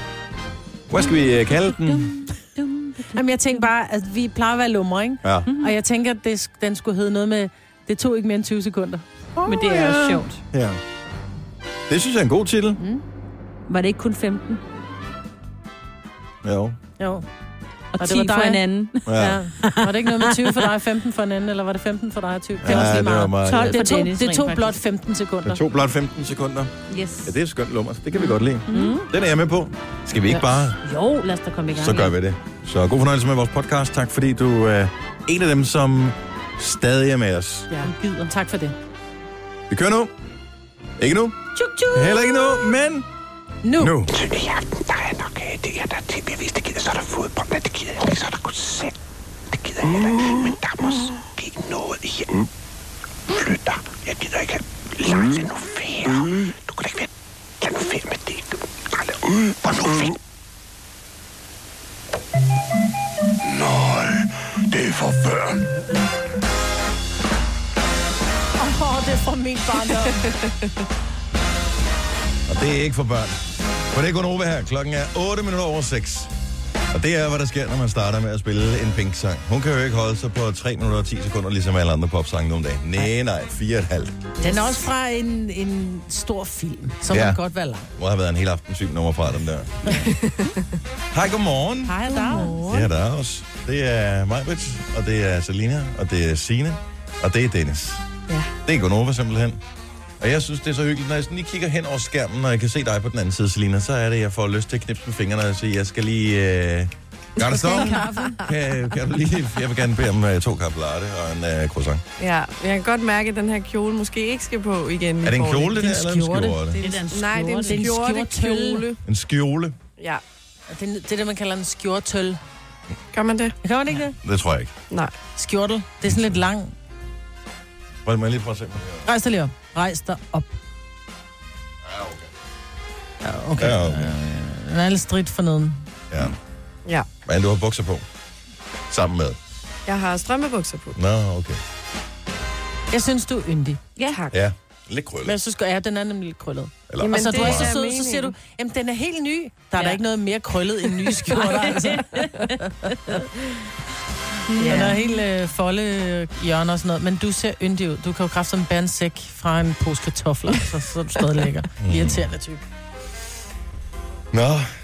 Hvad skal vi øh, kalde den? Jamen, jeg tænkte bare, at vi plejer at være lumre, ikke? Ja. Mhm. Og jeg tænker, at det, sk- den skulle hedde noget med, det tog ikke mere end 20 sekunder. Men det er også sjovt. Mm. ja. Det synes jeg er en god titel. Var det ikke kun 15? Jo. Jo. Og, Og og det 10 var for dig. en anden. Ja. Var det ikke noget med 20 for dig, 15 for en anden, eller var det 15 for dig og 20? Ja, det var meget. 12 Det for tog, Dennis, det tog rent blot faktisk. 15 sekunder. Jeg tog blot 15 sekunder. Yes. Mm. Ja, det er skønt lummer. Det kan vi godt lide. Den er jeg med på. Skal vi ikke bare Jo, lad os da komme i gang. så gør vi det. Så god fornøjelse med vores podcast. Tak fordi du er en af dem, som stadig er med os. Ja, gider. Tak for det. Vi kører nu. Ikke nu. Tjuk, tjuk. Heller ikke nu, men Nu. nu. Søndag i aften, der er nok uh, det her, der er ting, jeg vidste, det gider. Så er der fodbold, men det gider jeg ikke. Så er der koncert, det gider jeg heller ikke. Men der er måske noget, jeg flytter. Jeg gider ikke. Lars, lad nu være. Du kan da ikke være. Lad nu være med det. Nej, lad- Hvor nu fik Nej, det er for børn. Åh, oh, det er fra min barndom. Og det er ikke for børn. For det er kun over her. Klokken er 8 minutter over 6. Og det er, hvad der sker, når man starter med at spille en Pink-sang. Hun kan jo ikke holde sig på 3 minutter og 10 sekunder, ligesom alle andre popsange nu om dagen. Nej, nej, 4,5. Den er også fra en, en stor film, som Ja. ja. kan godt være lang. Må have været en hel aften syg nummer fra dem der. Hej, godmorgen. Hej, Dag. Ja, der er også. Det er Majbrit, og det er Selina, og det er Sine, og det er Dennis. Ja. Det er Gonova simpelthen. Og jeg synes, det er så hyggeligt, når jeg sådan lige kigger hen over skærmen, og jeg kan se dig på den anden side, Selina, så er det, jeg får lyst til at knipse med fingrene og sige, jeg skal lige... Øh... Gør det stå? Kan, kan du lige... Jeg vil gerne bede om øh, to kaffe latte og en øh, croissant. Ja, men jeg kan godt mærke, at den her kjole måske ikke skal på igen. i Er det en forhold kjole, det Det der, er en eller en Det skjorte. skjorte? er da en til- Nej, det er en skjorte. skjorte kjole. En skjole? Ja, Det, er- det er det, man kalder en skjortøl. gør man det? Kan man ikke det? Det tror jeg ikke. Nej. Skjortel. Det er sådan lidt lang. Må må jeg lige prøve at se mig? Rejs dig lige op. Rejs dig op. Ja, okay. Ja, Ja, okay. okay. Den er lidt stridt for neden. Ja. Ja, Men du har bukser på. Sammen med. jeg har strømmebukser på. Nå, okay. Jeg synes, du er yndig. Ja. Tak. Ja, lidt Men krøllet. jeg synes, godt- ja, den er nemlig lidt krøllet. Eller, Jamen, Men og så er det Altså, du er så er sød, så siger du, meningen. jamen den er helt ny. Der er ja. da Ja. ikke noget mere krøllet end nye skjorter, altså. Den er Ja. helt øh, folde hjørne og sådan noget, men du ser yndig ud. Du kan jo kræfte som bandsæk fra en pose kartofler, så, så er du stadig lækker. Mm. Irriterende type. Nå,